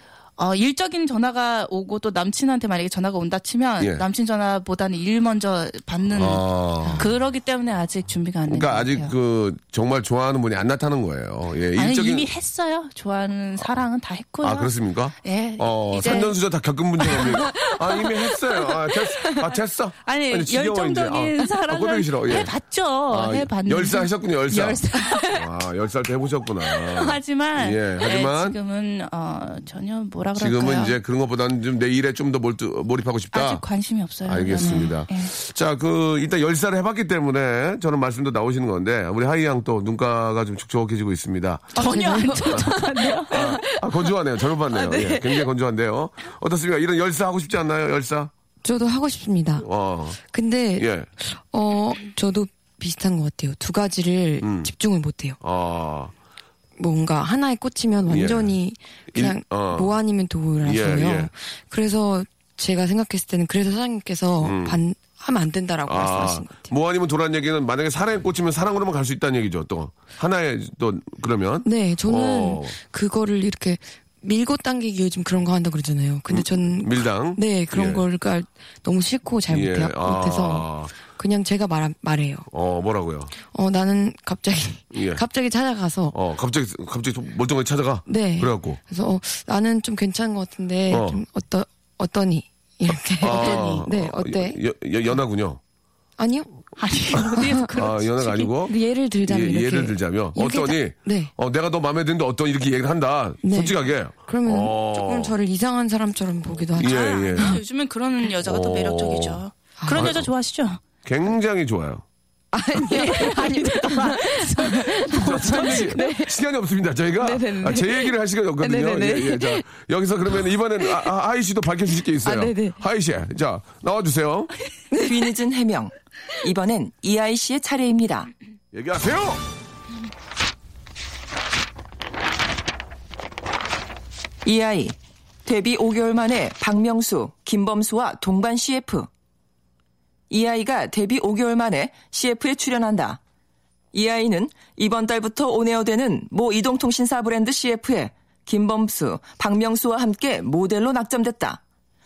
어, 일적인 전화가 오고 또 남친한테 만약에 전화가 온다 치면 예. 남친 전화보다는 일 먼저 받는 아. 그러기 때문에 아직 준비가 안 그러니까 된 아직 것 같아요. 그 정말 좋아하는 분이 안 나타난 거예요. 예, 아니 일적인 이미 했어요. 좋아하는 사랑은 다 했고요. 아 그렇습니까? 예, 어, 이제- 산전수전 다 겪은 분처럼아 이미 했어요. 아 됐어. 아 됐어. 아니, 지겨워, 이제. 열정적인 사랑을 아, 꼴보기 싫어. 예. 해봤죠. 아, 해봤는데 열사 하셨군요. 열사. 열사. 아, 아, 열살 때 해보셨구나. 하지만, 예, 하지만 예, 지금은 어, 전혀 뭐라 그럴까요? 지금은 이제 그런 것보다는 좀 내 일에 좀 더 몰입하고 싶다. 아직 관심이 없어요. 알겠습니다. 연애. 예. 자, 그 일단 열사를 해봤기 때문에 저는 말씀도 나오시는 건데 우리 하이 양 또 눈가가 좀 촉촉해지고 있습니다. 전혀 안 쫓아가네요. 아, 건조하네요. 잘못 봤네요. 예, 굉장히 건조한데요. 어떻습니까? 이런 열사 하고 싶지 않나요? 열사? 저도 하고 싶습니다. 어, 근데 예, 어 저도 비슷한 것 같아요. 두 가지를 음. 집중을 못해요. 어, 뭔가 하나에 꽂히면 완전히 예. 일- 그냥 어. 뭐 아니면 도라서요. 예, 예. 그래서 제가 생각했을 때는 그래서 사장님께서 반 하면 안 된다라고 음. 아, 말씀하신 것 같아요. 뭐 아니면 도란 얘기는 만약에 사랑에 꽂히면 사랑으로만 갈 수 있다는 얘기죠. 또 하나의 또 그러면 네, 저는 어. 그거를 이렇게 밀고 당기기 요즘 그런 거 한다 그러잖아요. 근데 전 음? 밀당. 네 그런 예. 걸걸 너무 싫고 잘 예, 못해요. 아. 못해서 그냥 제가 말 말해요. 어, 뭐라고요? 어 나는 갑자기 예. 갑자기 찾아가서 어, 갑자기 갑자기 좀 멀쩡하게 찾아가. 네. 그래갖고. 그래서 어, 나는 좀 괜찮은 것 같은데 어. 좀 어떠 어떠니 이렇게 아, 네 어때 여, 여, 연하군요. 아니요 아니, 어디에서 아, 그렇지. 연하가 아니고. 근데 그렇죠. 예를 들자면 예, 이렇게 예를 들자면 이렇게 어떠니? 다- 네 어, 내가 너 마음에 드는데 어떤 이렇게 얘기를 한다. 네. 솔직하게. 그러면 어. 조금 저를 이상한 사람처럼 보기도 하죠 예, 예. 요즘엔 그런 여자가 더 어. 매력적이죠. 그런 여자 좋아하시죠? 굉장히 좋아요. 네. 아니, 아니, 시간이 없습니다. 저희가 아, 제 얘기를 할 시간이 없거든요. 네네네. 예, 예, 자, 여기서 그러면 이번엔 아, 아, 하이 씨도 밝혀주실 게 있어요. 아, 네네. 하이 씨, 자 나와주세요. 뒤늦은 해명. 이번엔 이하이 씨의 차례입니다. 얘기하세요. 이하이 데뷔 5개월 만에 박명수, 김범수와 동반 CF. 이하이가 데뷔 5개월 만에 CF에 출연한다. 이하이는 이번 달부터 온에어되는 모 이동통신사 브랜드 CF에 김범수, 박명수와 함께 모델로 낙점됐다.